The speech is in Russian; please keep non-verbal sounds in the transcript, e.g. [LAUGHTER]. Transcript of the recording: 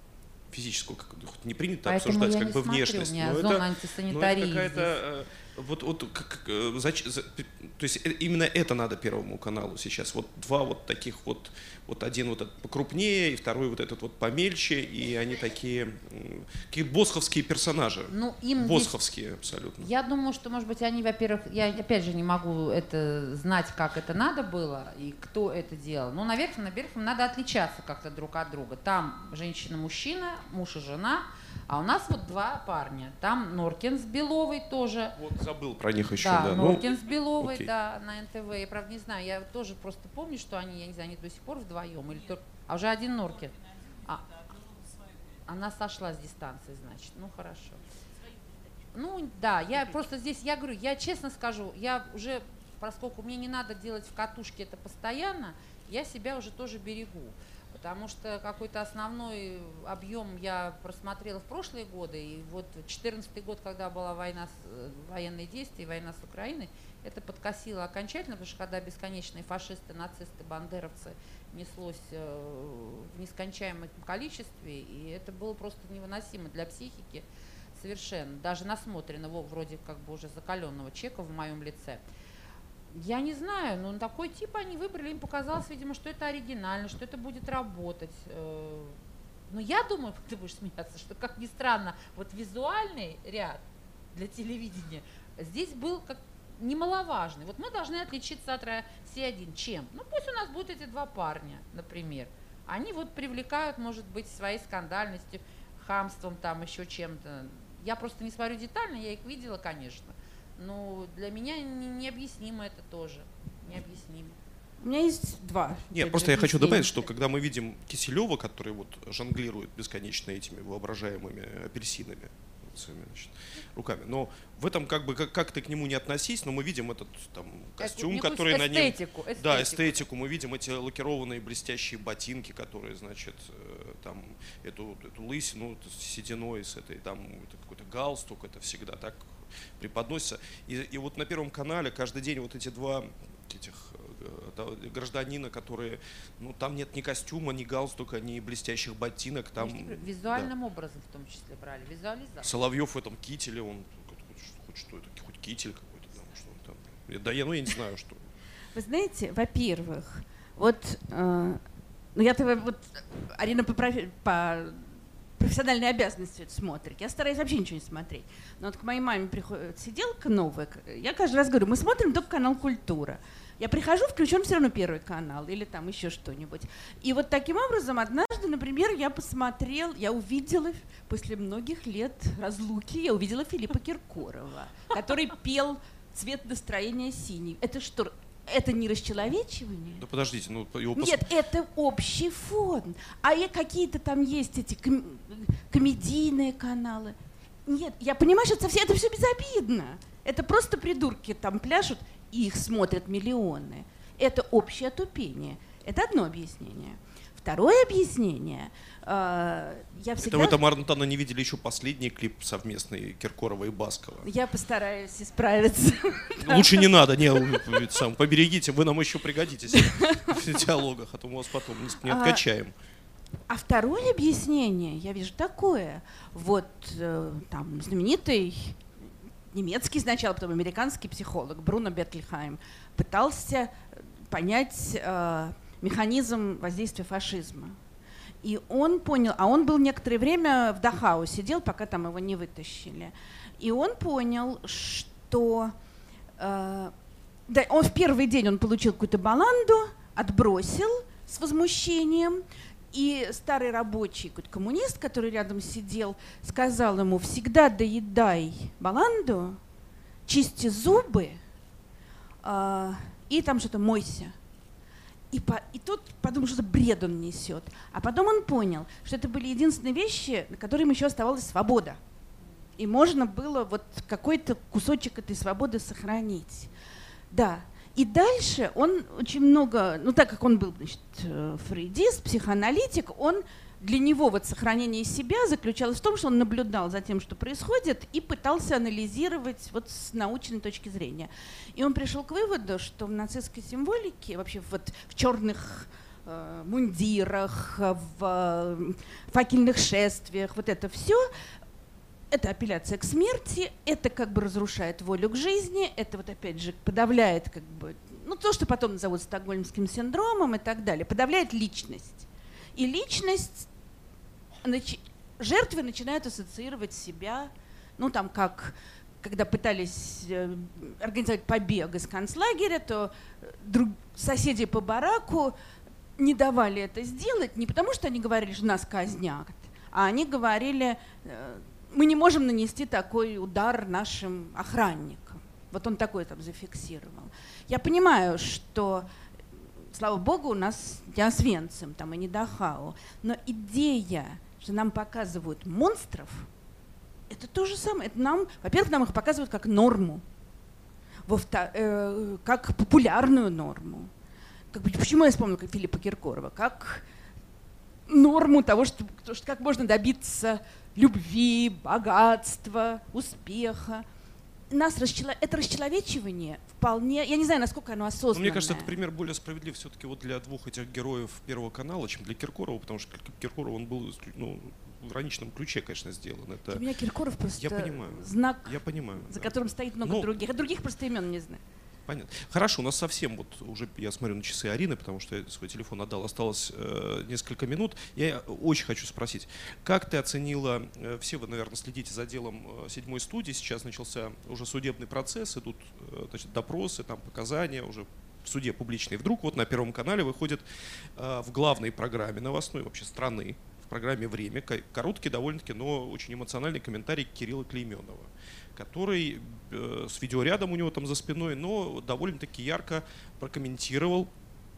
Физического, как, не принято Поэтому обсуждать как бы смотрю, внешность. Но это, но это какая-то вот, вот как, э, зач, за, то есть э, именно это надо Первому каналу сейчас. Вот два вот таких вот, вот один вот этот покрупнее, и второй вот этот вот помельче, и они такие, какие босховские персонажи. Ну, им босховские здесь, абсолютно. Я думаю, что, может быть, они, во-первых, я опять же не могу это знать, как это надо было и кто это делал. Но, наверное, наверх им надо отличаться как-то друг от друга. Там женщина-мужчина, муж и жена – а у нас вот два парня. Там Норкин с Беловой тоже. Вот забыл про них еще, да. да. Ну, Норкин ну, с Беловой, окей. да, на НТВ. Я правда не знаю, я тоже просто помню, что они, я не знаю, они до сих пор вдвоем или только... А уже один Норкин. А, она сошла с дистанции, значит. Ну, хорошо. Ну, да, я просто здесь, я говорю, я честно скажу, я уже, поскольку мне не надо делать в катушке это постоянно, я себя уже тоже берегу потому что какой-то основной объем я просмотрела в прошлые годы, и вот 2014 год, когда была война, э, военные действия, война с Украиной, это подкосило окончательно, потому что когда бесконечные фашисты, нацисты, бандеровцы неслось э, в нескончаемом количестве, и это было просто невыносимо для психики совершенно, даже насмотренного, вроде как бы уже закаленного чека в моем лице – я не знаю, но такой тип они выбрали, им показалось, видимо, что это оригинально, что это будет работать. Э, но я думаю, [LAUGHS] ты будешь смеяться, что, как ни странно, вот визуальный ряд для телевидения здесь был как немаловажный. Вот мы должны отличиться от России-1 чем? Ну пусть у нас будут эти два парня, например. Они вот привлекают, может быть, своей скандальностью, хамством, там еще чем-то. Я просто не смотрю детально, я их видела, конечно. Ну, для меня необъяснимо это тоже. Необъяснимо. У меня есть два. Нет, просто я хочу добавить, что когда мы видим Киселева, который вот жонглирует бесконечно этими воображаемыми апельсинами, своими, значит, руками. Но в этом как бы как, как ты к нему не относись, но мы видим этот там костюм, который эстетику, на нем, эстетику. да, эстетику. Мы видим эти лакированные блестящие ботинки, которые, значит, э, там эту эту лысину с сединой, с этой там это какой-то галстук, это всегда так преподносится. И, и вот на Первом канале каждый день вот эти два этих э, гражданина, которые, ну там нет ни костюма, ни галстука, ни блестящих ботинок, там визуальным да. образом в том числе брали, визуализация. Соловьев в этом кителе, он хоть что это, хоть китель какой-то, там, что он там. Да я, ну я не знаю, что. Вы знаете, во-первых, вот, э, ну я-то вот Арина по, по профессиональной обязанности это смотрит. Я стараюсь вообще ничего не смотреть. Но вот к моей маме приходит сиделка новая. Я каждый раз говорю, мы смотрим только канал «Культура». Я прихожу, включен все равно первый канал или там еще что-нибудь. И вот таким образом однажды, например, я посмотрел, я увидела после многих лет разлуки, я увидела Филиппа Киркорова, который пел «Цвет настроения синий». Это что, это не расчеловечивание? Да подождите, ну его пос... Нет, это общий фон. А какие-то там есть эти ком... комедийные каналы. Нет, я понимаю, что это все, это все безобидно. Это просто придурки там пляшут, и их смотрят миллионы. Это общее тупение. Это одно объяснение. Второе объяснение. Э, я всегда... Это вы, Тамара Натановна, не видели еще последний клип совместный Киркорова и Баскова? Я постараюсь исправиться. [LAUGHS] Лучше не надо, не, сам поберегите, вы нам еще пригодитесь в [LAUGHS] диалогах, а то мы вас потом не а, откачаем. А второе объяснение, я вижу такое. Вот э, там знаменитый немецкий сначала, потом американский психолог Бруно Бертельхайм пытался понять э, механизм воздействия фашизма. И он понял, а он был некоторое время в Дахау сидел, пока там его не вытащили. И он понял, что э, да, он в первый день он получил какую-то баланду, отбросил с возмущением, и старый рабочий, какой-то коммунист, который рядом сидел, сказал ему, всегда доедай баланду, чисти зубы, э, и там что-то мойся. И, по, и тот подумал, что это бред он несет. А потом он понял, что это были единственные вещи, на которые ему еще оставалась свобода. И можно было вот какой-то кусочек этой свободы сохранить. Да. И дальше он очень много, ну так как он был значит, э, фрейдист, психоаналитик, он для него вот сохранение себя заключалось в том, что он наблюдал за тем, что происходит, и пытался анализировать вот с научной точки зрения. И он пришел к выводу, что в нацистской символике, вообще вот в черных э, мундирах, в э, факельных шествиях, вот это все, это апелляция к смерти, это как бы разрушает волю к жизни, это вот опять же подавляет как бы, ну то, что потом назовут стокгольмским синдромом и так далее, подавляет личность. И личность, нач... жертвы начинают ассоциировать себя, ну там как, когда пытались э, организовать побег из концлагеря, то э, друг... соседи по бараку не давали это сделать, не потому что они говорили, что нас казнят, а они говорили, э, мы не можем нанести такой удар нашим охранникам. Вот он такой там зафиксировал. Я понимаю, что слава богу, у нас не Освенцим, там и не Дахау. Но идея, что нам показывают монстров, это то же самое. Это нам, во-первых, нам их показывают как норму, э, как популярную норму. Как, почему я вспомнила как Филиппа Киркорова? Как норму того, что, что как можно добиться любви, богатства, успеха нас расчело... это расчеловечивание вполне, я не знаю, насколько оно осознанное. Но мне кажется, это пример более справедлив все-таки вот для двух этих героев Первого канала, чем для Киркорова, потому что Киркоров, он был ну, в ироничном ключе, конечно, сделан. Это... Для меня Киркоров просто я понимаю, знак, я понимаю, за да. которым стоит много Но... других. А других просто имен не знаю. Понятно. Хорошо, у нас совсем вот уже я смотрю на часы Арины, потому что я свой телефон отдал, осталось э, несколько минут. Я очень хочу спросить, как ты оценила, э, все вы, наверное, следите за делом э, седьмой студии, сейчас начался уже судебный процесс, идут э, значит, допросы, там показания уже в суде публичные. Вдруг вот на Первом канале выходит э, в главной программе новостной вообще страны, в программе «Время», короткий довольно-таки, но очень эмоциональный комментарий Кирилла Клейменова который э, с видеорядом у него там за спиной, но довольно-таки ярко прокомментировал